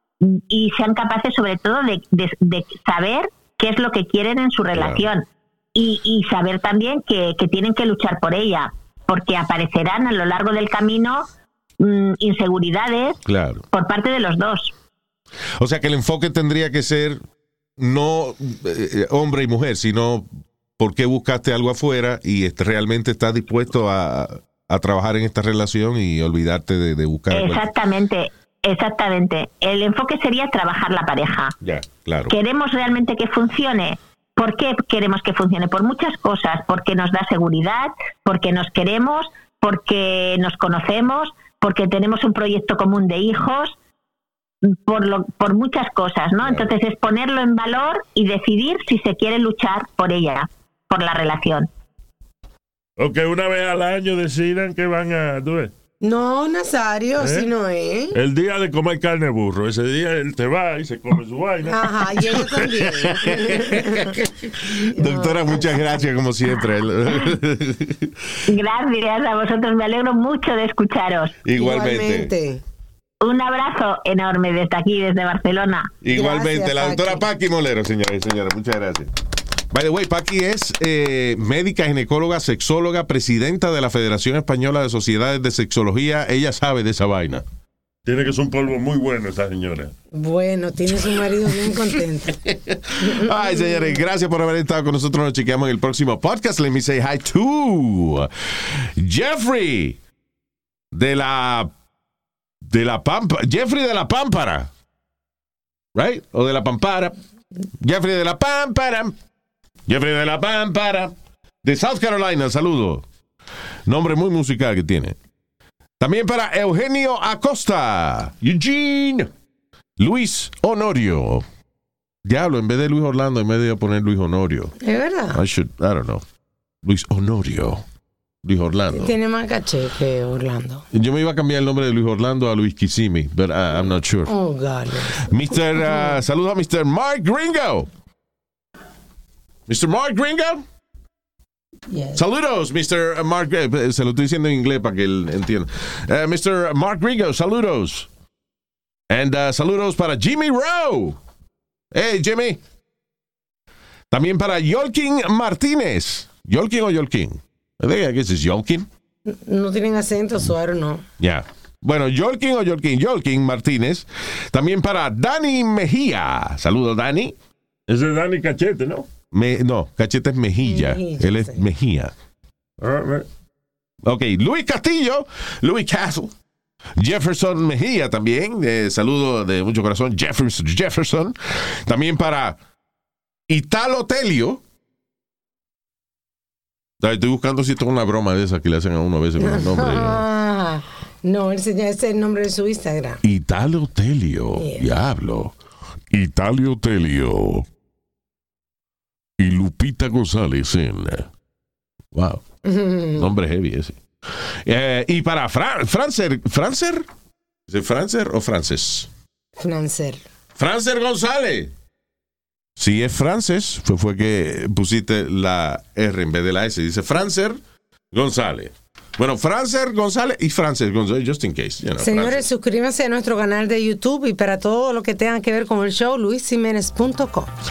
y sean capaces sobre todo de, de- de saber qué es lo que quieren en su relación y, y saber también que, que tienen que luchar por ella, porque aparecerán a lo largo del camino mm, inseguridades Claro. por parte de los dos. O sea que el enfoque tendría que ser no eh, hombre y mujer, sino por qué buscaste algo afuera y realmente estás dispuesto a, a trabajar en esta relación y olvidarte de, de buscar. Exactamente, exactamente. El enfoque sería trabajar la pareja. Ya, claro. ¿Queremos realmente que funcione? ¿Por qué queremos que funcione? Por muchas cosas, porque nos da seguridad, porque nos queremos, porque nos conocemos, porque tenemos un proyecto común de hijos, por, lo, por muchas cosas, ¿no? Entonces es ponerlo en valor y decidir si se quiere luchar por ella, por la relación. O que una vez al año decidan que van a. ¿tú ves? No, Nazario, ¿Eh? si no es. El día de comer carne burro. Ese día él te va y se come su vaina. Ajá, y ella también. Doctora, muchas gracias como siempre. Gracias a vosotros, me alegro mucho de escucharos. Igualmente. Un abrazo enorme desde aquí, desde Barcelona. Igualmente, la doctora Paqui Molero, señores y señores, muchas gracias. By the way, Paqui es eh, médica, ginecóloga, sexóloga, presidenta de la Federación Española de Sociedades de Sexología. Ella sabe de esa vaina. Tiene que ser un polvo muy bueno esa señora. Bueno, tiene su marido bien contento. Ay, señores, gracias por haber estado con nosotros. Nos chequeamos en el próximo podcast. Let me say hi to Jeffrey de la de la Pampa, Jeffrey de la Pámpara. Right? O de la Pampara. Jeffrey de la Pámpara. Jeffrey de la Pámpara. De South Carolina, saludo. Nombre muy musical que tiene. También para Eugenio Acosta. Eugene. Luis Honorio. Diablo, en vez de Luis Orlando, en vez de poner Luis Honorio. Es verdad. I should, I don't know. Luis Honorio. Luis Orlando. Tiene más caché que Orlando. Yo me iba a cambiar el nombre de Luis Orlando a Luis Kissimmee, but I- I'm not sure. Oh, God. Mr. uh, saludos a Mr. Mark Gringo. Mr. Mark Gringo. Yes. Saludos, Mr. Mark. eh, Se lo estoy diciendo en inglés para que él entienda. Eh, Mr. Mark Gringo, saludos. And uh, saludos para Jimmy Rowe. Hey, Jimmy. También para Yolkin Martínez. ¿Yolkin o Yolkin? I think I guess it's Yolkin. No tienen acento, suaro, no. Ya. Bueno, Yolkin o Yolkin, Yolkin Martínez. También para Dani Mejía. Saludos, Dani. Ese es Dani Cachete, ¿no? Me- no, Cachete es Mejilla. Mejilla, Él es Mejía. Ok, Luis Castillo, Luis Castle. Jefferson Mejía también. eh, saludo de mucho corazón, Jefferson. Jefferson. También para Italo Telio. Estoy buscando si esto es una broma de esas que le hacen a uno a veces con el nombre. Ah, no, ese es el nombre de su Instagram. Italo Telio. Diablo. Italio Telio. Y Lupita González en. Wow. Nombre heavy ese. Eh, y para Fran Francer. ¿Francer? ¿Es el Francer o Frances? Francer. Francer González. Si es Frances, fue, fue que pusiste la R en vez de la S. Dice Francer González. Bueno, Francer González y Frances González, just in case. you know, Señores, suscríbanse a nuestro canal de YouTube y para todo lo que tenga que ver con el show, luisiménez.com.